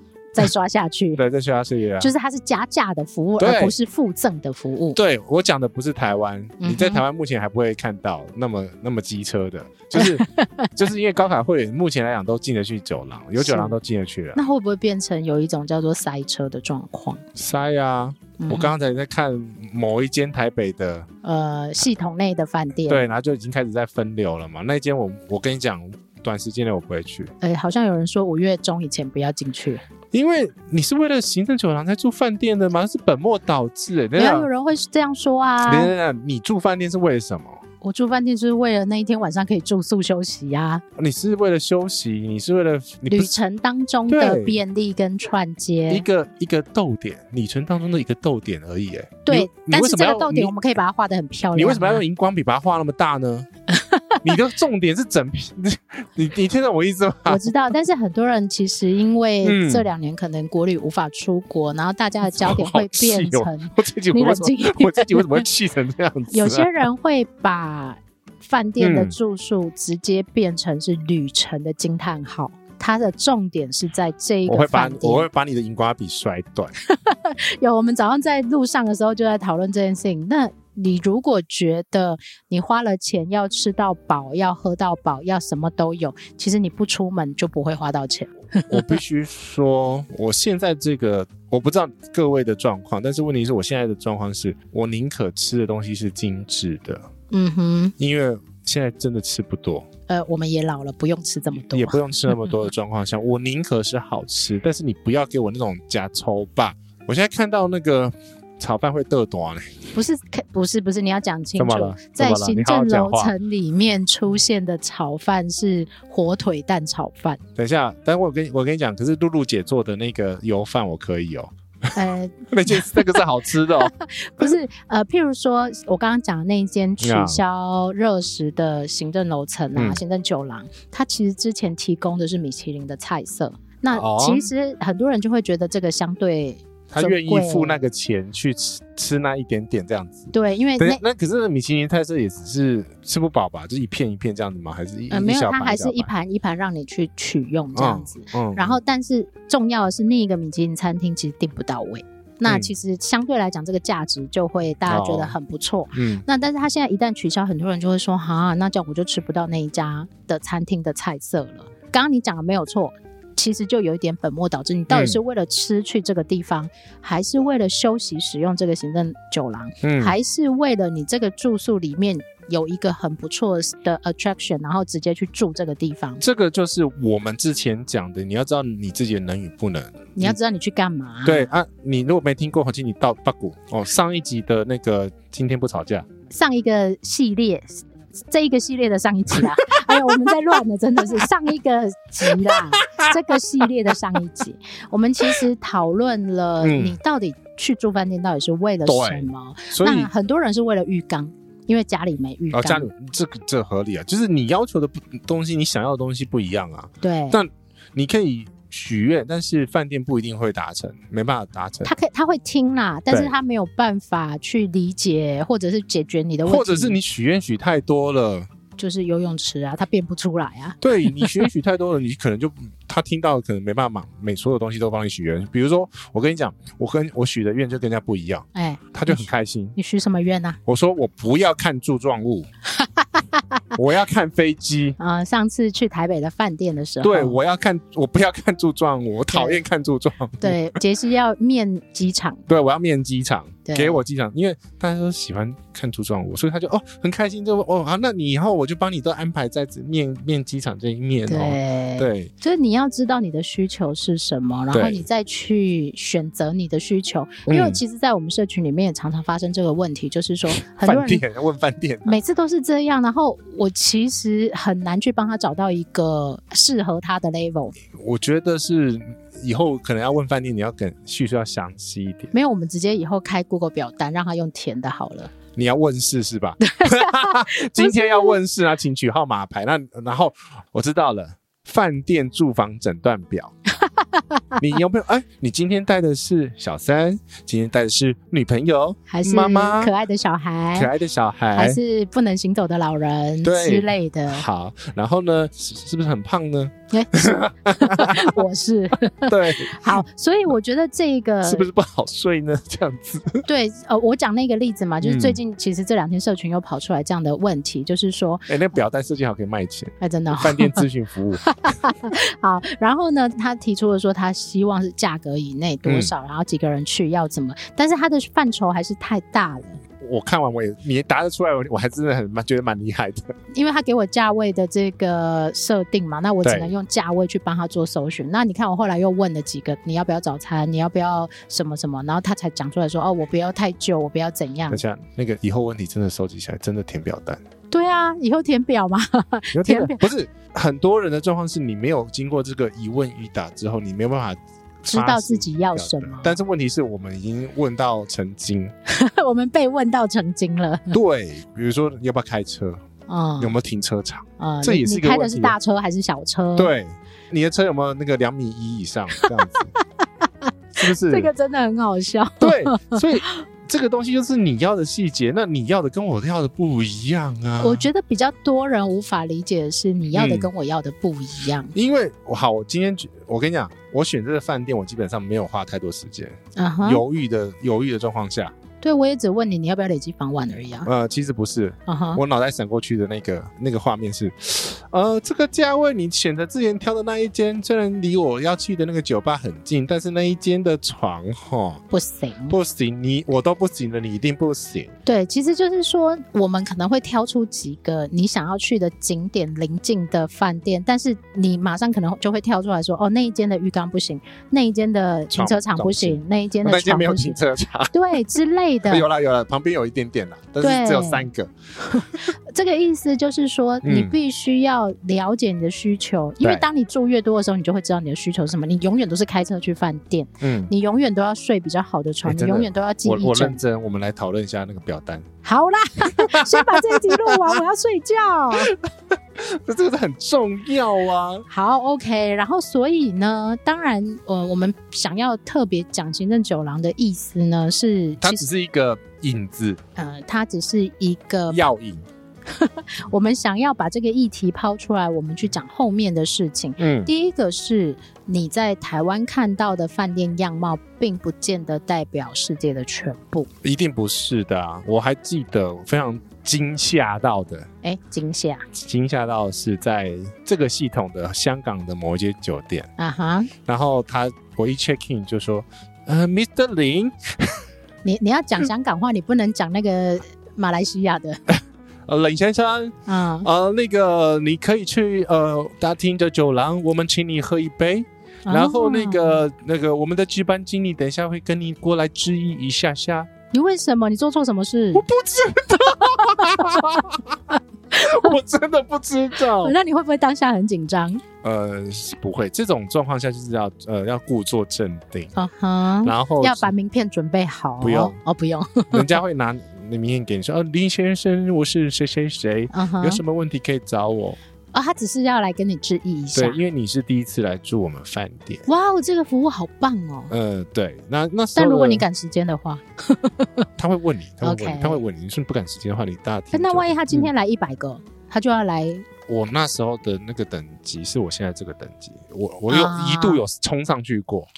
再刷下去，对，在学校是一样。就是它是加价的服务，对而不是附赠的服务。对我讲的不是台湾，嗯哼你在台湾目前还不会看到那么那么机车的，就是就是因为高卡会员目前来讲都进得去酒廊，有酒廊是都进得去了。那会不会变成有一种叫做塞车的状况？塞啊！嗯我刚才在看某一间台北的，呃，系统内的饭店，对，然后就已经开始在分流了嘛。那一间我我跟你讲，短时间内我不会去，哎，好像有人说五月中以前不要进去，因为你是为了行政酒廊才住饭店的吗？那是本末倒置、欸。等然后有等人会这样说啊。等等等，你住饭店是为什么？我住饭店就是为了那一天晚上可以住宿休息呀、你是为了休息，你是为了你不旅是程当中的对便利跟串一接。个一个逗点，里程当中的一个逗点而已。哎，对你，但是这你为什个么要逗点你我们可以把它画的很漂亮啊、你为什么要用荧光笔把它画那么大呢？你的重点是整片， 你你听懂我意思吗？我知道，但是很多人其实因为嗯这两年可能国旅无法出国，然后大家的焦点 好会变气哦成，我自己你为冷什静一么点我自己为什 么会啊气成这样子、啊？有些人会把饭店的嗯住宿直接变成是旅程的惊叹号。它的重点是在这一我个会把饭店。我会把你的荧光笔摔断。有，我们早上在路上的时候就在讨论这件事情。那你如果觉得你花了钱要吃到饱、要喝到饱、要什么都有，其实你不出门就不会花到钱。我必须说，我现在这个我不知道各位的状况，但是问题是我现在的状况是我宁可吃的东西是精致的，嗯哼，因为现在真的吃不多。呃，我们也老了，不用吃这么多也。不用吃那么多的状况下，我宁可是好吃，但是你不要给我那种假抽吧。我现在看到那个炒饭会欸得短嘞，不是，不是，不是，你要讲清干嘛楚了，在干嘛了行你好好政讲楼话层里面出现的炒饭是火腿蛋炒 饭。等一下，但我跟我跟你讲，可是露露姐做的那个油饭我可以哦，呃，那件那个是好吃 的哦。不是，呃，譬如说我刚刚讲的那一间取啊消热食的行政楼层啊、嗯行政酒廊，它其实之前提供的是米其林的菜色。那哦其实很多人就会觉得这个相对他愿意付那个钱去吃吃那一点点这样子。啊对，因为等一那下那可是那米其林菜色也只是吃不饱吧？就一片一片这样子吗？还是一呃一没小有，它盘还是一小盘盘一盘让你去取用这样子。嗯，然后，但是重要的是，另一个米其林餐厅其实订不到位。那嗯其实相对来讲，这个价值就会大家觉得哦很不错。嗯那但是他现在一旦取消，很多人就会说：“哈、那这样我就吃不到那一家的餐厅的菜色了。”刚刚你讲的没有错，其实就有一点本末倒置。你到底嗯是为了吃去这个地方，还是为了休息使用这个行政酒廊，嗯还是为了你这个住宿里面有一个很不错的 attraction，然后直接去住这个地方？这个就是我们之前讲的，你要知道你自己的能与不能。你要知道你去干嘛、嗯对，啊，你如果没听过，请你到八股哦，上一集的那个今天不吵架，上一个系列。这一个系列的上一集啦， 哎呀，我们在乱的真的是上一个集 啦，这个系列的上一集，我们其实讨论了嗯你到底去住饭店到底是为了什么？所以那很多人是为了浴缸，因为家里没浴缸，哦，家里这个这合理啊，就是你要求的不东西，你想要的东西不一样啊，对，但你可以许愿，但是饭店不一定会达成，没办法达成，他可以他会听啦，但是对他没有办法去理解或者是解决你的问题，或者是你许愿许太多了，就是游泳池啊，他变不出来啊，对你许愿许太多了，你可能就他听到可能没办法，每所有东西都帮你许愿，比如说我跟你讲，我跟我许的愿就跟人家不一样，哎，他就很开心，你许什么愿啊？我说我不要看柱 状物，我要看飞机。啊、上次去台北的饭店的时候，对，我要看，我不要看柱状物，我讨厌看柱状物。对，杰西要面机场， 对，我要面机场，对给我机场，因为大家都喜欢看柱状物，所以他就哦很开心，就哦啊，那你以后我就帮你都安排在这面面机场这一面哦。对，对，就是你要知道你的需求是什么，然后对你再去选择你的需求。因为嗯其实，在我们社群里面也常常发生这个问题，就是 说很多饭人店问饭店啊，每次都是这样，然后我其实很难去帮他找到一个适合他的 level。我觉得是以后可能要问饭店，你要跟叙述要详细一点，没有，我们直接以后开 Google 表单，让他用填的好了。你要问世是吧？ 今天要问世啊，请取号码牌。那然后我知道了，饭店住房诊 断表。你有没有？哎，你今天带的是小三，今天带的是女朋友，还是妈妈可爱的小孩，可爱的小孩，还是不能行走的老人对。之类的 好，然后呢，是是不是很 胖呢？哎，是我是 对，好，所以我觉得这个 是不是不好睡呢？ 这样子，对，呃，我讲那个例子嘛，就是嗯最近其实这两天社群又跑出来这样的问题，就是说，哎，那表单设计好可以卖 钱，哎，真的哦、饭店咨询服务，好，然后呢，他提出了说他希望是价格以内嗯多少，然后几个人去要怎么，但是他的范畴还是太大了，我看完我也你答得出来，我我还真的很蛮觉得蛮厉害的。因为他给我价位的这个设定嘛，那我只对能用价位去帮他做搜寻。那你看我后来又问了几个，你要不要早餐，你要不要什么什么，然后他才讲出来说，哦，我不要太久，我不要怎样等一。下那个以后问题真的收集起来，真的填表 单。对啊，以后填表嘛， 你要填填表不是很多人的状况是你没有经过这个一问一答之后，你没有办法知道自己要什么但是问题是我们已经问到成精，我们被问到成精了。对，比如说要不要开车，嗯，有没有停车场，啊，这你也是你一个开的问是题大车还是小车？，对，你的车有没有那个两米一以 上这样子，是不是？这个真的很好笑。啊对，所以这个东西就是你要的细节，那你要的跟我要的不一样啊。我觉得比较多人无法理解的是，你要的嗯跟我要的不一样。因为我好，我今天举我跟你讲，我选这个饭店，我基本上没有花太多时间，嗯哼，犹豫的犹豫的状况下，对我也只问你，你要不要累积房晚而已啊。呃，其实不是，嗯哼，我脑袋闪过去的那个那个画面是，呃，这个价位你选择之前挑的那一间，虽然离我要去的那个酒吧很近，但是那一间的床哈不行。不行，你我都不行了，你一定不行。对，其实就是说，我们可能会挑出几个你想要去的景点临近的饭店，但是你马上可能就会跳出来说，哦，那一间的浴缸不行，那一间的停车场床不行，那一间的那间床没有不停行，车场， 对之类的。 有啦有啦，旁边有一点点啦，但是只有对三个。这个意思就是说，你嗯必须要了解你的需求，因为对当你住越多的时候，你就会知道你的需求是什么。你永远都是开车去饭店，嗯，你永远都要睡比较好的床，哎你真的永远都要记我忆我枕认。真，我们来讨论一下那个表单，好啦， 先把这一集录完，我要睡觉。 这这个很重要啊。好，OK。然后，所以呢，当然，呃，我们想要特别讲行政酒廊的意思呢，是它其只实是一个引子，呃，它只是一个药引。我们想要把这个议题抛出来，我们去讲后面的事情。嗯，第一个是你在台湾看到的饭店样貌，并不见得代表世界的全部。一定不是的啊！我还记得我非常惊吓到的，哎，惊吓惊吓到是在这个系统的香港的某一间酒店，啊哈！然后他我一 check in 就说，呃，Mr. 林，你你要讲香港话，你不能讲那个马来西亚的呃，冷先生，啊。呃，那个你可以去呃大厅的酒廊，我们请你喝一杯。然后哦那啊，个、那个我们的值班经理等一下会跟你过来致意一下下。 你为什么？你做错什么事？我真的不知道哦。那你会不会当下很紧张？呃，不会，这种状况下就是要呃要故作镇定，啊哈，然后要把名片准备好。不用哦，不用。 人家会拿你名片给你说，呃，林先生，我是谁谁谁，啊哈有，什么问题可以找我。哦，他只是要来跟你致意一下对，。因为你是第一次来住我们饭店。哇哦，这个服务好棒哦！呃，对，那那时候但的如果你赶时间的话，他会问你，他会问你 OK 他会问你，你说你不赶时间的话，你大厅但那就万一他今天嗯来一百个，他就要来我那时候的那个等级是我现在这个等级，我我有啊一度有冲上去过，